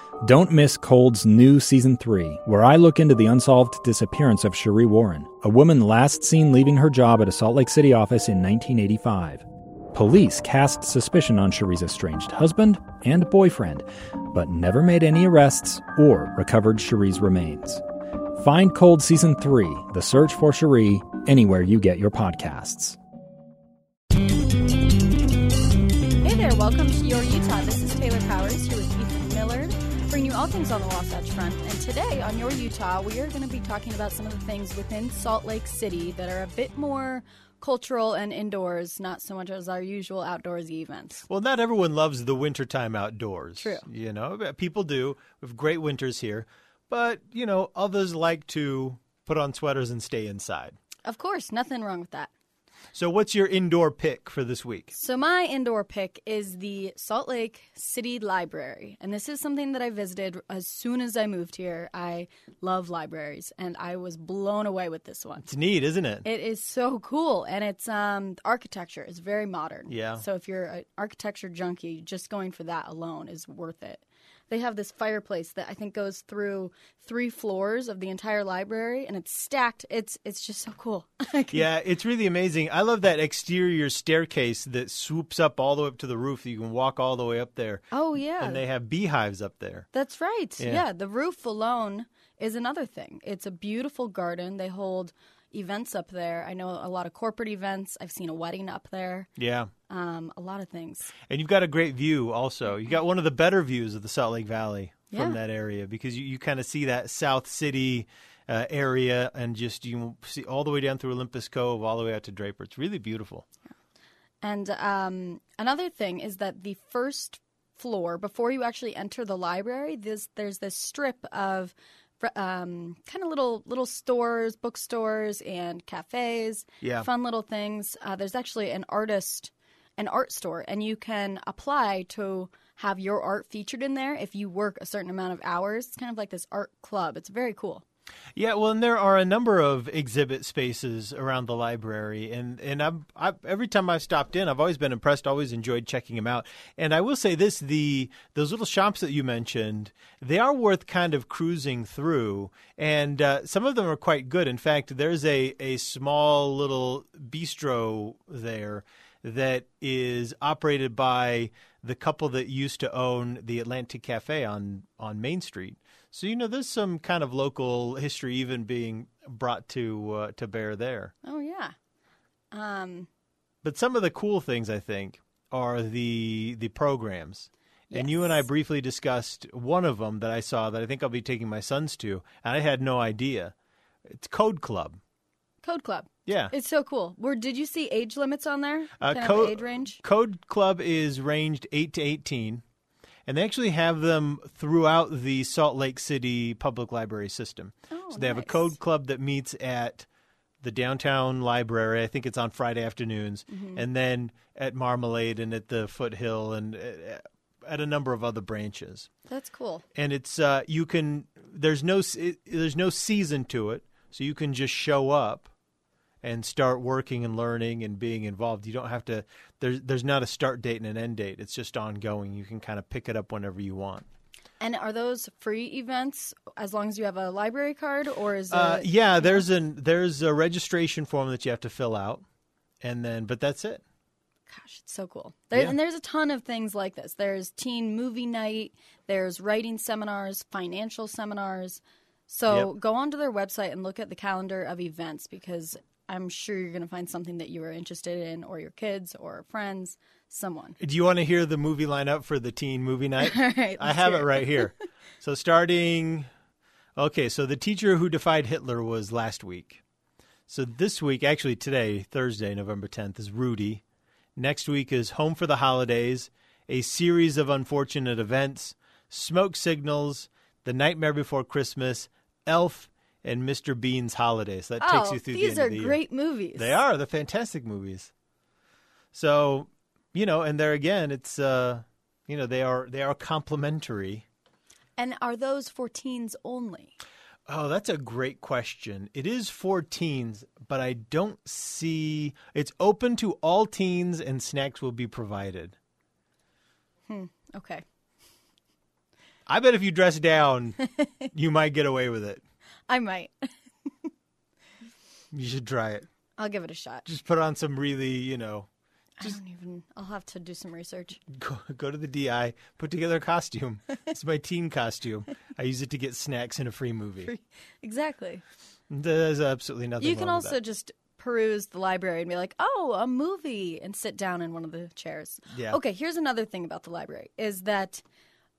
Don't miss Cold's new season three, where I look into the unsolved disappearance of Cherie Warren, a woman last seen leaving her job at a Salt Lake City office in 1985. Police cast suspicion on Cherie's estranged husband and boyfriend, but never made any arrests or recovered Cherie's remains. Find Cold Season 3, The Search for Cherie, anywhere you get your podcasts. Hey there, welcome to Your Utah. This is Taylor Powers here with Ethan Miller, bringing you all things on the Wasatch Front. And today on Your Utah, we are going to be talking about some of the things within Salt Lake City that are a bit more cultural and indoors, not so much as our usual outdoorsy events. Well, not everyone loves the wintertime outdoors. True. You know, but people do. We have great winters here. But, you know, others like to put on sweaters and stay inside. Of course, nothing wrong with that. So, what's your indoor pick for this week? So, my indoor pick is the Salt Lake City Library. And this is something that I visited as soon as I moved here. I love libraries, and I was blown away with this one. It's neat, isn't it? It is so cool, and it's um the architecture is very modern. Yeah. So if you're an architecture junkie, just going for that alone is worth it. They have this fireplace that I think goes through three floors of the entire library, and it's stacked. It's it's just so cool. Yeah, it's really amazing. I love that exterior staircase that swoops up all the way up to the roof. You can walk all the way up there. Oh yeah. And they have beehives up there. That's right. Yeah. Yeah. the roof alone is another thing. It's a beautiful garden. They hold events up there. I know a lot of corporate events. I've seen a wedding up there. Yeah. Um, a lot of things. And you've got a great view also. You got one of the better views of the Salt Lake Valley Yeah. from that area because you, you kind of see that South City uh, area and just you see all the way down through Olympus Cove, all the way out to Draper. It's really beautiful. And um, another thing is that the first floor, before you actually enter the library, this, there's this strip of um, kind of little little stores, bookstores, and cafes. Yeah. fun little things. Uh, there's actually an artist, an art store, and you can apply to have your art featured in there if you work a certain amount of hours. It's kind of like this art club. It's very cool. Yeah, well, and there are a number of exhibit spaces around the library, and and I'm, I every time I've stopped in, I've always been impressed. Always enjoyed checking them out. And I will say this: the those little shops that you mentioned, they are worth kind of cruising through, and uh, some of them are quite good. In fact, there's a a small little bistro there that is operated by the couple that used to own the Atlantic Cafe on on Main Street. So you know, there's some kind of local history even being brought to uh, to bear there. Oh yeah. Um, But some of the cool things I think are the the programs. And you and I Yes. briefly discussed one of them that I saw that I think I'll be taking my sons to, and I had no idea. It's Code Club. Code Club. Yeah. Uh, It's so cool. Where did you see age limits on there? kind of Code age range. Code Club is ranged eight to eighteen, and they actually have them throughout the Salt Lake City public library system. Oh, so they have a nice. Code Club that meets at the downtown library. I think it's on Friday afternoons, Mm-hmm. and then at Marmalade and at the Foothill and uh, at a number of other branches. That's cool. And it's uh, you can there's no se- there's no season to it, so you can just show up and start working and learning and being involved. You don't have to there's there's not a start date and an end date. It's just ongoing. You can kind of pick it up whenever you want. And are those free events as long as you have a library card, or is Uh, it? yeah, there's an there's a registration form that you have to fill out, and then but that's it. Gosh, it's so cool. There, Yeah. And there's a ton of things like this. There's teen movie night. There's writing seminars, financial seminars. So go onto their website and look at the calendar of events because I'm sure you're going to find something that you are interested in, or your kids, or friends, someone. Do you want to hear the movie lineup for the teen movie night? All right, I let's have hear it right here. so starting, okay, so the teacher who defied Hitler was last week. So this week, actually today, Thursday, November 10th, is Rudy. Next week is Home for the Holidays, a series of unfortunate events, smoke signals, The Nightmare Before Christmas, Elf, and Mr. Bean's Holidays. That takes oh, you through the these end are of the year. great movies. They are. They're fantastic movies. So, you know, and there again, it's uh, you know, they are they are complementary. And are those for teens only? Oh, that's a great question. It is for teens, but I don't see it's open to all teens and snacks will be provided. Okay. I bet if you dress down, you might get away with it. I might. You should try it. I'll give it a shot. Just put on some really, you know, I don't even. I'll have to do some research. go, go to the DI, put together a costume. It's my teen costume. I use it to get snacks in a free movie. Exactly. There's absolutely nothing You can wrong with also that. just peruse the library and be like, "Oh, a movie," and sit down in one of the chairs. Yeah. Okay. Here's another thing about the library is that